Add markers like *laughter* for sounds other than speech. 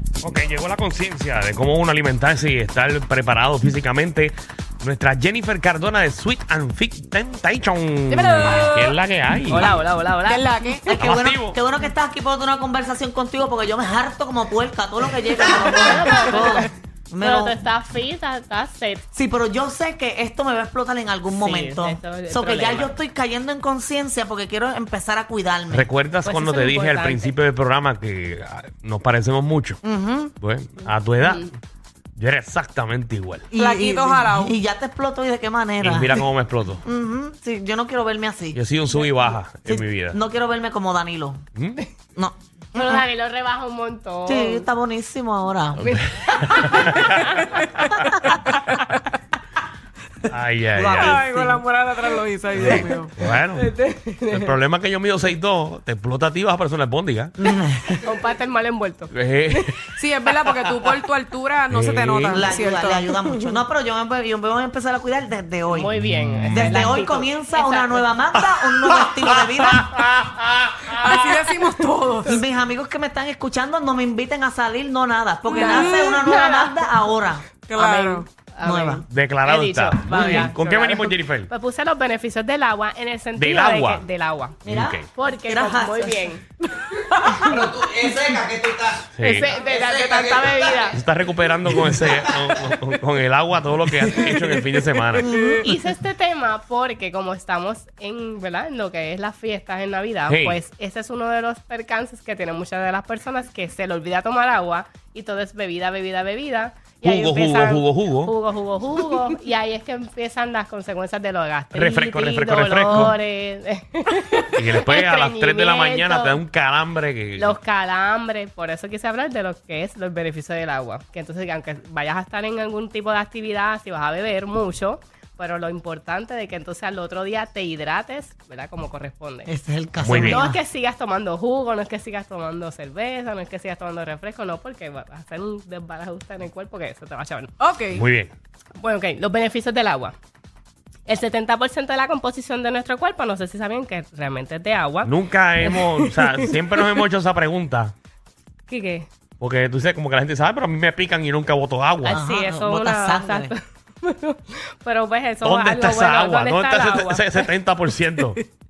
Ok, llegó la conciencia de cómo uno alimentarse y estar preparado físicamente. Nuestra Jennifer Cardona de Sweet and Fit Temptation. Dímelo. ¿Qué es la que hay? Hola, hola, hola, hola. ¿Qué es la que? *laughs* Ay, qué, Estamos bueno, activos. qué bueno que estás aquí para tener una conversación contigo porque yo me harto como puerca todo lo que *laughs* llega. no, no, no, no, no. Me Pero lo- tú estás fit, estás- estás set. Sí, pero yo sé que esto me va a explotar en algún Sí, momento. eso es el so que ya problema. yo estoy cayendo en conciencia porque quiero empezar a cuidarme. ¿Recuerdas Pues cuando eso te es dije al importante. principio del programa que ah, nos parecemos mucho? Pues a tu edad, yo era exactamente igual. Y- Flaquito y- jalao. Y ya te exploto y de qué Y manera. mira cómo me exploto. Ujú, sí, yo no quiero verme así. Yo he sido un sub y baja en Sí, mi vida. No quiero verme como Danilo. ¿Mm? No. Pero Danilo rebaja un montón. Sí, está *laughs* buenísimo ahora. Ay, ay, ay. Ay, con la moral atrás lo hizo, ay, Dios mío. Bueno, el problema es que yo mido 6'2, te explota a ti y vas a parecer una albóndiga. Comparte el mal envuelto. Eh, Sí, es verdad, porque tú por tu altura no se Sí. te nota, Le ayuda, es ¿cierto? le ayuda mucho. No, pero yo me, yo me voy a empezar a cuidar desde hoy. Muy bien. Desde Exacto. hoy comienza una Exacto. *laughs* nueva manda, un nuevo estilo de vida. Así decimos *laughs* todos. Y Mis amigos que me están escuchando no me inviten a salir, no nada, porque nace una nueva Nada. manda ahora. Claro. A Nueva. ver. Declarado He dicho, está. vaya, Muy bien. ¿Con qué claro. venimos, Jennifer? Pues puse los beneficios del agua en el sentido ¿Del de agua? que- del agua. Mira, Ok. Porque, Mira, pues, muy Hazel. bien. Pero tú, es seca que tú estás. Sí. Ese- de, la- de tanta bebida. Se está recuperando con, ese, con, con- con el agua todo lo que has hecho en el fin de semana. Hice este tema porque como estamos en, ¿verdad? en lo que es las fiestas en Navidad, Sí. pues ese es uno de los percances que tienen muchas de las personas que se le olvida tomar agua y todo es bebida, bebida, bebida. Y ahí Jugo, jugo, empiezan- jugo, jugo. Jugo, jugo, jugo. y ahí es que empiezan las consecuencias de los gastritis, Refresco, refresco, refresco. dolores, Y que después a las 3 de la mañana te da un calambre. Que, los calambres. Por eso quise hablar de lo que es los beneficios del agua. Que entonces, que aunque vayas a estar en algún tipo de actividad, si vas a beber mucho, pero lo importante de que entonces al otro día te hidrates, ¿verdad? Como corresponde. Ese Este es el caso. Muy bien. No es que sigas tomando jugo, no es que sigas tomando cerveza, no es que sigas tomando refresco, no, porque vas a hacer un desbarajuste en el cuerpo que eso te va a llevar. Ok. Muy bien. Bueno, ok, los beneficios del agua. El 70% de la composición de nuestro cuerpo, no sé si saben que realmente es de agua. Nunca hemos, o sea, siempre nos hemos hecho esa pregunta. ¿Qué qué? Porque tú dices, como que la gente sabe, pero a mí me pican y nunca boto agua. Ajá, Así, eso es bota una... sangre. exacto. *laughs* Pero- Pero pues eso es ¿Dónde algo está esa bueno. agua? ¿Dónde está, el ese- agua? ese 70%?